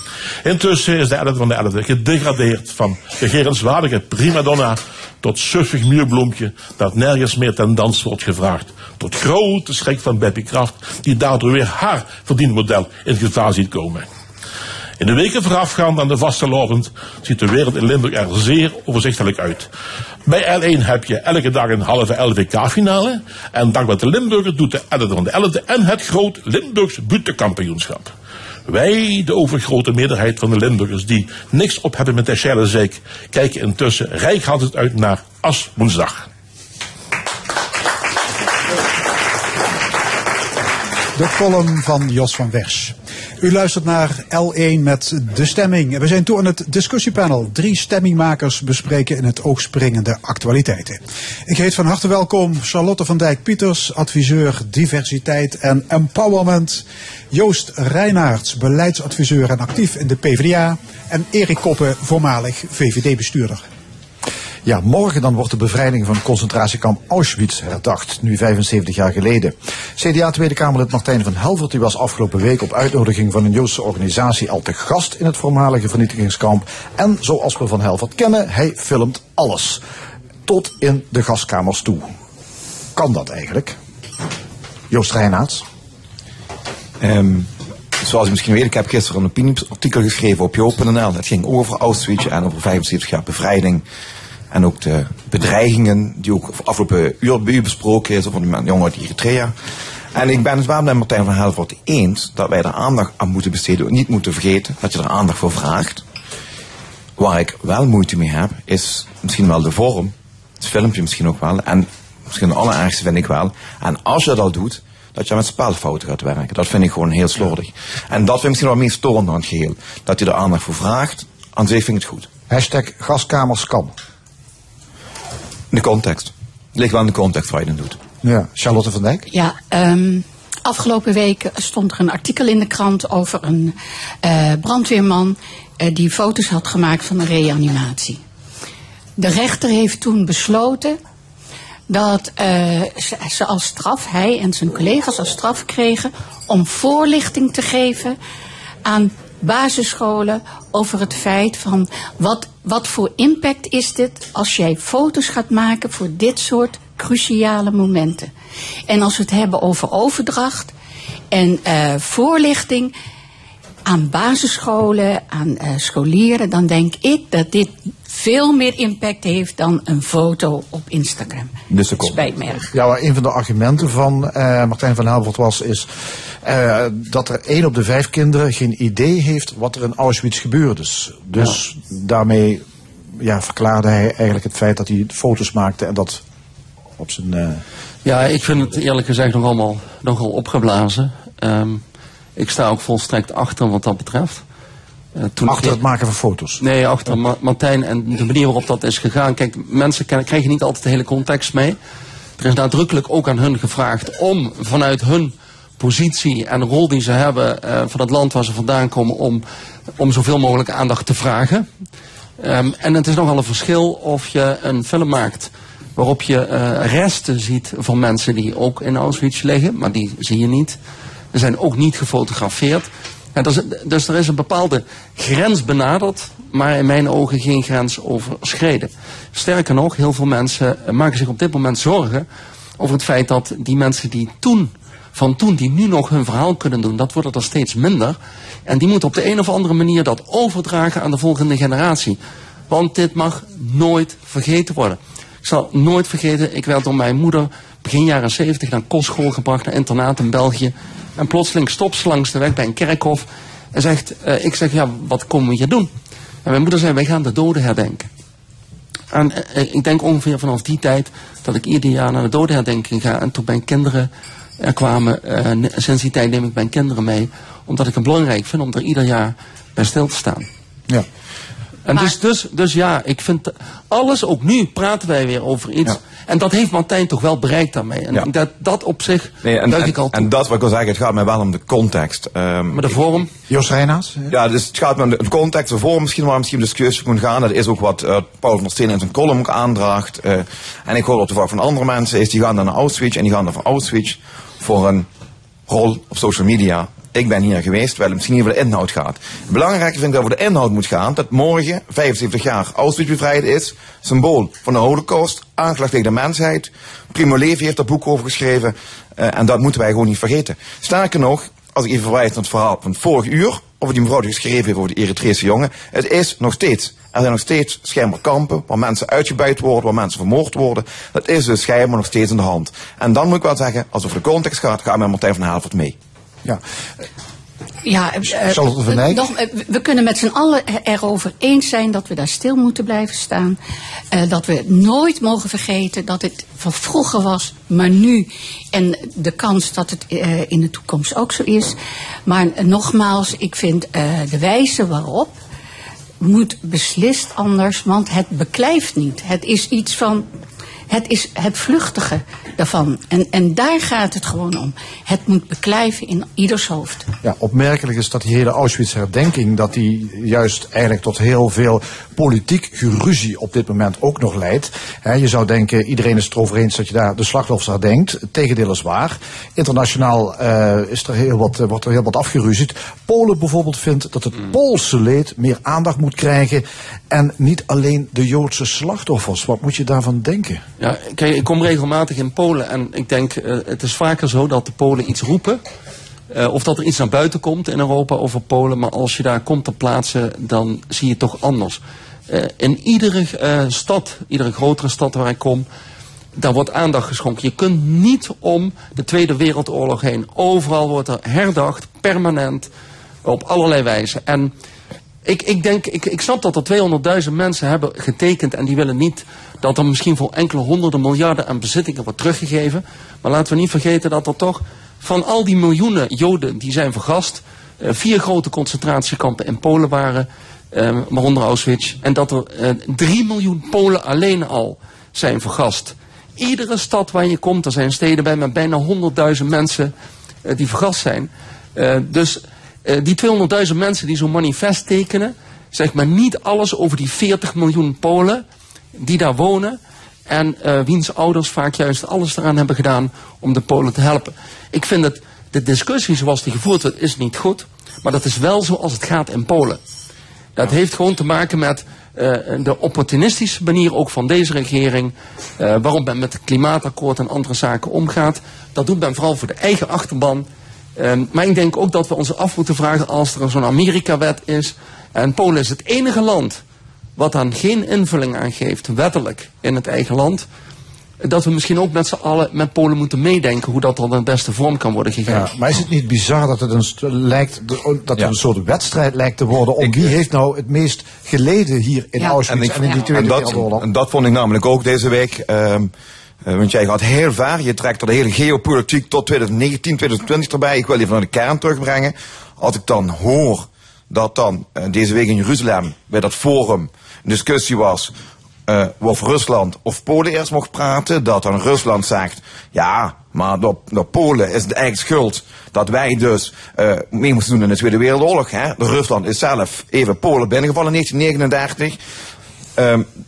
Intussen is de Elde van de Elde gedegradeerd van begerenswaardige primadonna tot suffig muurbloempje dat nergens meer ten dans wordt gevraagd. Tot grote schrik van Beppie Kraft die daardoor weer haar verdienmodel in gevaar ziet komen. In de weken voorafgaand aan de vastelovend ziet de wereld in Limburg er zeer overzichtelijk uit. Bij L1 heb je elke dag een halve LVK-finale. En dankzij de Limburger doet de 11 van de 11e en het groot Limburgs butenkampioenschap. Wij, de overgrote meerderheid van de Limburgers die niks op hebben met de Scheile kijken intussen rijkhalsend uit naar As woensdag. De column van Jos van Wers. U luistert naar L1 met De Stemming. We zijn toe aan het discussiepanel. Drie stemmingmakers bespreken in het oog springende actualiteiten. Ik heet van harte welkom Charlotte van Dijk-Pieters, adviseur diversiteit en empowerment. Joost Reinaerts, beleidsadviseur en actief in de PvdA. En Erik Koppen, voormalig VVD-bestuurder. Ja, morgen dan wordt de bevrijding van concentratiekamp Auschwitz herdacht, nu 75 jaar geleden. CDA Tweede Kamerlid Martijn van Helvert die was afgelopen week op uitnodiging van een Joodse organisatie al te gast in het voormalige vernietigingskamp. En zoals we van Helvert kennen, hij filmt alles. Tot in de gaskamers toe. Kan dat eigenlijk? Joost Reinaerts? Um, zoals u misschien weet, ik heb gisteren een opinieartikel geschreven op joop.nl. Het ging over Auschwitz en over 75 jaar bevrijding. En ook de bedreigingen die ook afgelopen uur bij u besproken is over die jongen uit Eritrea. En ik ben het wel met Martijn van Helvoort eens dat wij er aandacht aan moeten besteden. Niet moeten vergeten dat je er aandacht voor vraagt. Waar ik wel moeite mee heb, is misschien wel de vorm. Het filmpje misschien ook wel. En misschien het allerergste vind ik wel. En als je dat doet, dat je met spelfouten gaat werken. Dat vind ik gewoon heel slordig. En dat vind ik misschien wel meest storend aan het geheel. Dat je er aandacht voor vraagt. Aan zich vind ik het goed. Hashtag gaskamers kan. De context. Het ligt wel in de context waar je het doet. Ja, Charlotte van Dijk? Ja, um, afgelopen week stond er een artikel in de krant over een uh, brandweerman uh, die foto's had gemaakt van een reanimatie. De rechter heeft toen besloten dat eh, ze, ze als straf, hij en zijn collega's als straf kregen om voorlichting te geven aan basisscholen over het feit van wat, wat voor impact is dit als jij foto's gaat maken voor dit soort cruciale momenten. En als we het hebben over overdracht en eh, voorlichting aan basisscholen, aan eh, scholieren, dan denk ik dat dit veel meer impact heeft dan een foto op Instagram. Dus Spijt me erg. Ja, maar een van de argumenten van eh, Martijn van Helvoort was is eh, dat er één op de vijf kinderen geen idee heeft wat er in Auschwitz gebeurde. Dus, dus daarmee ja, verklaarde hij eigenlijk het feit dat hij foto's maakte en dat op zijn. eh, Ja, ik vind het eerlijk gezegd nog allemaal nogal opgeblazen. Ehm, ik sta ook volstrekt achter wat dat betreft. Eh, toen achter het maken van foto's. Nee, achter Ma- Martijn en de manier waarop dat is gegaan. Kijk, mensen krijgen niet altijd de hele context mee. Er is nadrukkelijk ook aan hun gevraagd om vanuit hun positie en rol die ze hebben eh, van het land waar ze vandaan komen, om, om zoveel mogelijk aandacht te vragen. Ehm, en het is nogal een verschil of je een film maakt waarop je eh, resten ziet van mensen die ook in Auschwitz liggen, maar die zie je niet. Er zijn ook niet gefotografeerd. Dus, er is een bepaalde grens benaderd, maar in mijn ogen geen grens overschreden. Sterker nog, heel veel mensen maken zich op dit moment zorgen over het feit dat die mensen die toen, van toen, die nu nog hun verhaal kunnen doen, dat wordt er steeds minder. En die moeten op de een of andere manier dat overdragen aan de volgende generatie. Want dit mag nooit vergeten worden. Ik zal nooit vergeten, ik werd door mijn moeder begin jaren 70 naar kostschool gebracht, naar internaat in België. En plotseling stopt ze langs de weg bij een kerkhof en zegt, eh, ik zeg, ja, wat komen we hier doen? En mijn moeder zei, wij gaan de doden herdenken. En eh, ik denk ongeveer vanaf die tijd dat ik ieder jaar naar de dodenherdenking ga. En toen mijn kinderen er kwamen, eh, ne- sinds die tijd neem ik mijn kinderen mee. Omdat ik het belangrijk vind om er ieder jaar bij stil te staan. Ja. En dus, dus, dus ja, ik vind alles, ook nu praten wij weer over iets. En dat heeft Martijn toch wel bereikt daarmee. En dat, dat op zich Nee, en, duik en, ik al toe. en dat wat ik wil zeggen, het gaat mij wel om de context. Ehm, Maar de vorm? Jos Reinaerts? Ja, dus het gaat me om de, de context, de vorm misschien waar misschien discussie moet gaan. Dat is ook wat eh, Paul van Steen in zijn column ook aandraagt. Eh, en ik hoor op de vraag van andere mensen, is die gaan dan naar Auschwitz en die gaan dan van Auschwitz voor een rol op social media. Ik ben hier geweest, terwijl het misschien niet over de inhoud gaat. Het vind ik dat over de inhoud moet gaan. Dat morgen, 75 jaar, Auschwitz bevrijd is. Symbool van de holocaust. Aangelegd tegen de mensheid. Primo Levi heeft dat boek over geschreven. eh, en dat moeten wij gewoon niet vergeten. Sterker nog, als ik even verwijs naar het verhaal van vorig uur. Over die mevrouw die geschreven heeft over de Eritrese jongen. Het is nog steeds. Er zijn nog steeds schijnbaar kampen waar mensen uitgebuit worden, waar mensen vermoord worden. Dat is dus schijnbaar nog steeds aan de hand. En dan moet ik wel zeggen, als het over de context gaat, gaan we met Martijn van Helvert mee. Ja. Ja, eh, Dijk? nog, eh, we kunnen met z'n allen erover eens zijn dat we daar stil moeten blijven staan. Eh, dat we nooit mogen vergeten dat het van vroeger was, maar nu. En de kans dat het eh, in de toekomst ook zo is. Maar eh, nogmaals, ik vind eh, de wijze waarop moet beslist anders, want het beklijft niet. Het is iets van. Het is het vluchtige daarvan. En, en daar gaat het gewoon om. Het moet beklijven in ieders hoofd. Ja, opmerkelijk is dat die hele Auschwitz-herdenking, dat die juist eigenlijk tot heel veel politiek geruzie op dit moment ook nog leidt. Hè, je zou denken, iedereen is het erover eens dat je daar de slachtoffers herdenkt. Het tegendeel is waar. Internationaal eh, is er heel wat, eh, wordt er heel wat afgeruzied. Polen bijvoorbeeld vindt dat het Poolse leed meer aandacht moet krijgen en niet alleen de Joodse slachtoffers. Wat moet je daarvan denken? Ja, kijk, ik kom regelmatig in Polen en ik denk, eh, het is vaker zo dat de Polen iets roepen. eh, of dat er iets naar buiten komt in Europa over Polen. Maar als je daar komt ter plaatse, dan zie je toch anders. Eh, in iedere stad, iedere grotere stad waar ik kom, daar wordt aandacht geschonken. Je kunt niet om de Tweede Wereldoorlog heen. Overal wordt er herdacht, permanent, op allerlei wijzen. En ik, ik denk, ik, ik snap dat er 200.000 mensen hebben getekend en die willen niet dat er misschien voor enkele honderden miljarden aan bezittingen wordt teruggegeven. Maar laten we niet vergeten dat er toch van al die miljoenen Joden die zijn vergast, eh, vier grote concentratiekampen in Polen waren, eh, waaronder Auschwitz, en dat er eh, drie miljoen Polen alleen al zijn vergast. Iedere stad waar je komt, er zijn steden bij met bijna 100.000 mensen eh, die vergast zijn. Eh, dus eh, die 200.000 mensen die zo'n manifest tekenen, zeg maar niet alles over die 40 miljoen Polen die daar wonen En eh, wiens ouders vaak juist alles eraan hebben gedaan om de Polen te helpen. Ik vind dat de discussie zoals die gevoerd wordt, is niet goed. Maar dat is wel zoals het gaat in Polen. Dat heeft gewoon te maken met uh, de opportunistische manier ook van deze regering. Uh, waarop men met het klimaatakkoord en andere zaken omgaat. Dat doet men vooral voor de eigen achterban. Uh, maar ik denk ook dat we ons af moeten vragen als er zo'n Amerika-wet is. En Polen is het enige land wat dan geen invulling aan geeft, wettelijk, in het eigen land dat we misschien ook met z'n allen met Polen moeten meedenken hoe dat dan het beste vorm kan worden gegeven. Ja, maar is het niet bizar dat het een, lijkt, dat het een soort wedstrijd lijkt te worden om wie heeft nou het meest geleden hier in Ja. Auschwitz en, ik- in die Tweede en dat, Wereldoorlog? en dat vond ik namelijk ook deze week. ehm, eh, want jij gaat heel ver. Je trekt er de hele geopolitiek tot 2019, 2020 erbij. Ik wil even naar de kern terugbrengen. Als ik dan hoor dat dan eh, deze week in Jeruzalem bij dat forum een discussie was. eh of Rusland of Polen eerst mocht praten. Dat dan Rusland zegt. Ja, maar door, Polen is het eigenlijk schuld dat wij dus eh, mee moesten doen in de Tweede Wereldoorlog. Hè? Rusland is zelf even Polen binnengevallen in 1939. Ehm,